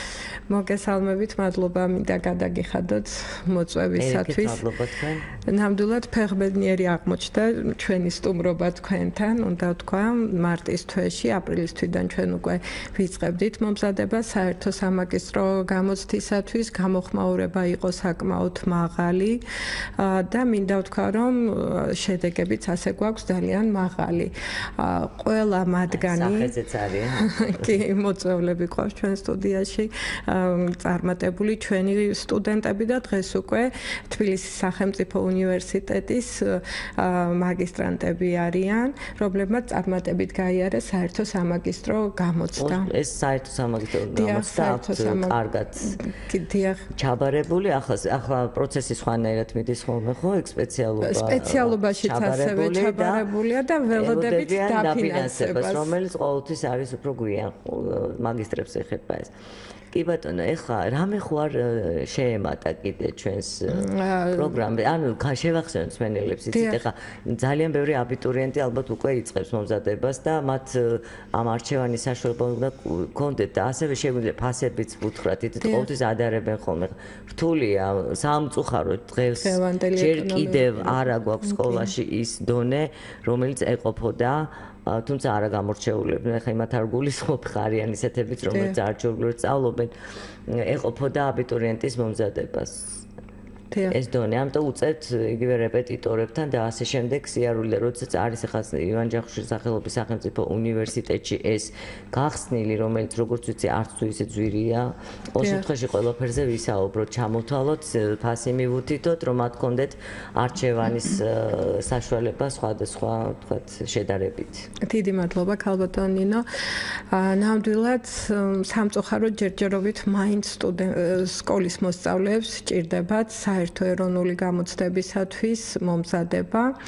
მოგესალმებით, მადლობა მინდა გადაგიხადოთ მოწვევისათვის. ნამდვილად ფეხბედნიერი აღმოჩნდა ჩვენი სტუმრობა თქვენთან, უნდა ვთქვა, მარტის თვეში, აპრილის თვიდან ჩვენ უკვე ვიწყებდით მომზადებას საერთო სამაგისტრო გამოცდისათვის გამოხმაურება იყო საკმაოდ მაღალი და მინდა ვთქვა, რომ შედეგებიც ასე გვაქვს ძალიან მაღალი. ყველა მათგანი სახეზეც არის. კი, მოწვევლები ყავს ჩვენ სტუდიაში, წარმატებული ჩვენი სტუდენტები და დღეს უკვე თბილისის სახელმწიფო უნივერსიტეტის მაგისტრანტები არიან, რომლებმაც წარმატებით გაიარეს საერთო სამაგისტრო გამოცდა. ეს საერთო სამაგისტრო გამოცდა კარგად. კი, დიახ. ჩაბარებული ახლა ახლა პროცესი სხვანაირად მიდის ხოლმე ხო, ეგ სპეციალობა. სპეციალობაშიც ასევე ჩაბარებულია და ველოდებით დაფინანსებას, რომელიც ყოველთვის არის უფრო გვიან მაგისტრებს ეხება ეს. კი ბატონო, ეხლა რამე ხო არ შეემატა კიდე ჩვენს პროგრამზე? ანუ შევახსენოთ სმენელებს იცით ეხლა ძალიან ბევრი აბიტურიენტი ალბათ უკვე იწყებს მომზადებას და მათ ამ არჩევანის საშუალება უნდა გქონდეთ და ასევე შეგვიძლია ფასებიც ვუთხრათ, იცით ყოველთვის ადარებენ ხოლმე. რთულია სამწუხაროდ დღეს ჯერ კიდევ არა გვაქვს სკოლაში ის დონე, რომელიც ეყოფოდა აა თუმცა არა გამორჩეულები, ახლა იმათ არ გულისხმობ ხარიან ისეთებიც, რომელიც არჩეულურად სწავლობენ, ეყოფოდა აბიტურიენტის მომზადებას. ეს დონე, ამიტომ უწევთ იგივე რეპეტიტორებთან და ასე შემდეგ. სიარულე, როდესაც არის ახლა ივან ჯახუშის სახელობის სახელმწიფო უნივერსიტეტში ეს გახსნილი, რომელიც როგორც ვიცი, არც თუ ისე ძვირია, ყოველ შემთხვევაში ყველაფერზე ვისაუბროთ, ჩამოთვალოთ, ფასი მივუთითოთ, რომ მათ კონდეთ არჩევანის საშუალება სხვადასხვა, თქვათ, შედარებით. დიდი მადლობა, ქალბატონ ნინო. ნამდვილად სამწუხაროდ ჯერჯერობით მაინც სტუდენტ სკოლის მოსწავლეებს ჭირდებათ საერთო ეროვნული გამოცდებისათვის მომზადება.